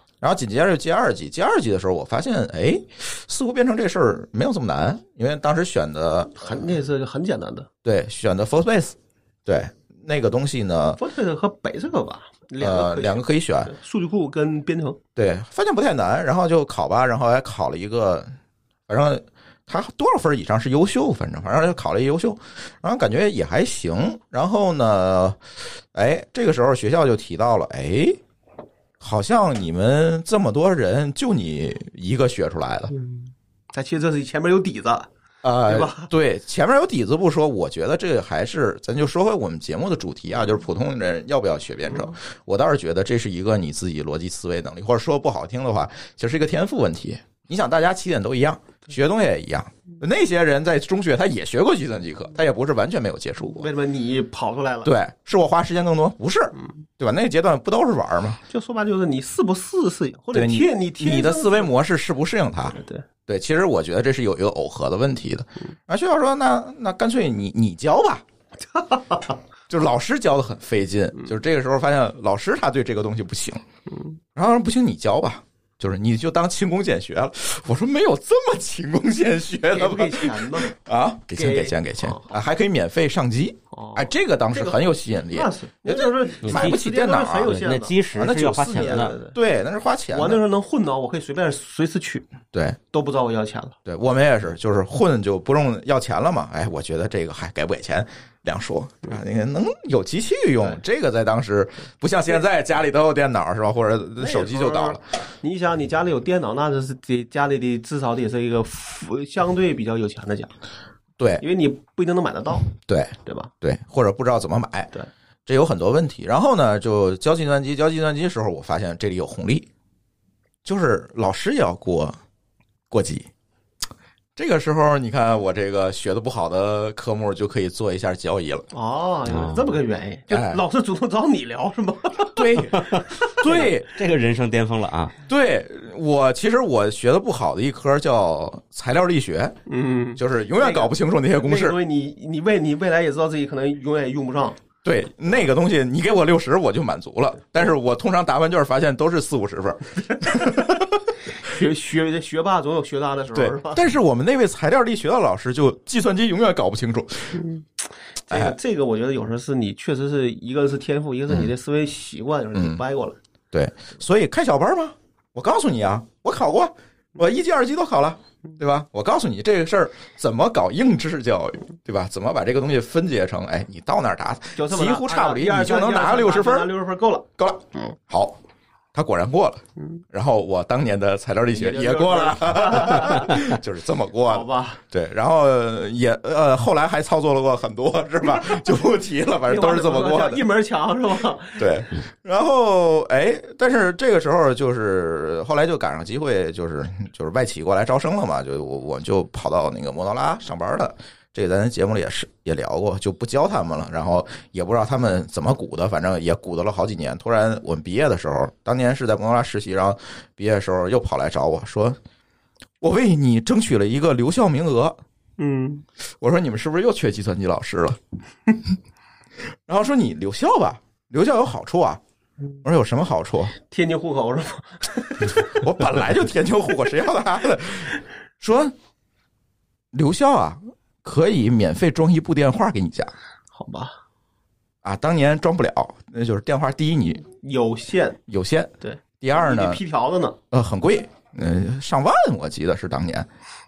然后紧接着就接二级，接二级的时候，我发现，哎，似乎编程这事儿没有这么难，因为当时选的很那是很简单的对选的 Full Space，对那个东西呢， f o r t r 和 Basic 吧，两个呃，可以两个可以选，对数据库跟编程，对，发现不太难，然后就考吧，然后还考了一个，反正他多少分以上是优秀，反正反正就考了一优秀，然后感觉也还行。然后呢，哎，这个时候学校就提到了，哎，好像你们这么多人，就你一个学出来的，但其实这是前面有底子，啊、对吧对，前面有底子不说，我觉得这个还是咱就说回我们节目的主题啊，就是普通人要不要学编嗯程。我倒是觉得这是一个你自己逻辑思维能力，或者说不好听的话，就是一个天赋问题。你想，大家起点都一样，学东西也一样。那些人在中学他也学过计算机嗯课，他也不是完全没有接触过为。什么你跑出来了？，对，是我花时间更多，不是，嗯对吧？那个阶段不都是玩儿吗？就说白了就是你适不适适应，或者对你天你天你的生思维模式适不适应它？对，嗯对，其实我觉得这是有一个耦合的问题的。啊然后学校说，那那干脆你你教 吧，就是老师教的很费劲，嗯就是这个时候发现老师他对这个东西不行，然后说不行你教吧，就是你就当勤工俭学了。我说没有这么勤工俭学给的不吧给？钱呢？啊，给钱给给钱给钱哦啊，还可以免费上机，哦，哎，这个当时这个很有吸引力。那是也那就就是你买不起电脑啊很有对限那的。基啊石那是要花94钱年的。对对，那是花钱的。我那时候能混到，我可以随便随时取，对，都不找我要钱了。对我们也是，就是混就不用要钱了嘛。哎，我觉得这个还给不给钱两说啊，那个能有机器用，这个在当时不像现在家里都有电脑是吧，或者手机就到了。你想，你家里有电脑，那是得家里的至少得是一个富相对比较有钱的家，对因为你不一定能买得到，对对吧？对，或者不知道怎么买，对，这有很多问题。然后呢，就教计算机，教计算机的时候，我发现这里有红利，就是老师也要过过级。这个时候，你看我这个学的不好的科目就可以做一下交易了。哦，原来是这么个原因，就哎老是主动找你聊是吗？ 对， 对，这个人生巅峰了啊！对我，其实我学的不好的一科叫材料力学，嗯，就是永远搞不清楚那些公式。所以你你未你未来也知道自己可能永远也用不上，对，那个东西你给我六十我就满足了，但是我通常答完卷发现都是四五十分。学学学霸总有学渣的时候对是吧，？但是我们那位材料力学的老师就计算机永远搞不清楚。这哎嗯个这个我觉得有时候是你确实是一个是天赋，一个是你的思维习惯，有时候你掰过来。对，所以开小班嘛，我告诉你啊，我考过，我一级、二级都考了，对吧？我告诉你这个事儿怎么搞应试教育，对吧？怎么把这个东西分解成，哎，你到哪儿答，就这么拿几乎差不离哎呀你就能一二三拿个一二三60分拿六十分够了。够了，嗯，好，他果然过了。然后我当年的材料力学哎你的也过了， 就是这么过好了。吧，对，然后呃也呃，后来还操作了过很多，是吧？就不提了，反正都是这么过的一。门强是吧？ 对，然后哎，但是这个时候就是后来就赶上机会，就是 就是外企过来招生了嘛，就我我就跑到那个摩托拉上班了。这个咱节目里也是也聊过，就不教他们了，然后也不知道他们怎么鼓的，反正也鼓捣了好几年。突然我们毕业的时候，当年是在摩托拉实习，然后毕业的时候又跑来找我说：“我为你争取了一个留校名额。”嗯，我说你们是不是又缺计算机老师了？然后说你留校吧，留校有好处啊。我说有什么好处？天津户口是吧？我本来就天津户口，谁要他的？说留校啊，可以免费装一部电话给你家好吧，啊。当年装不了，那就是电话第一你有限，有线，对。第二你呢得，批条子呢，呃，很贵，嗯、上万，我记得是当年，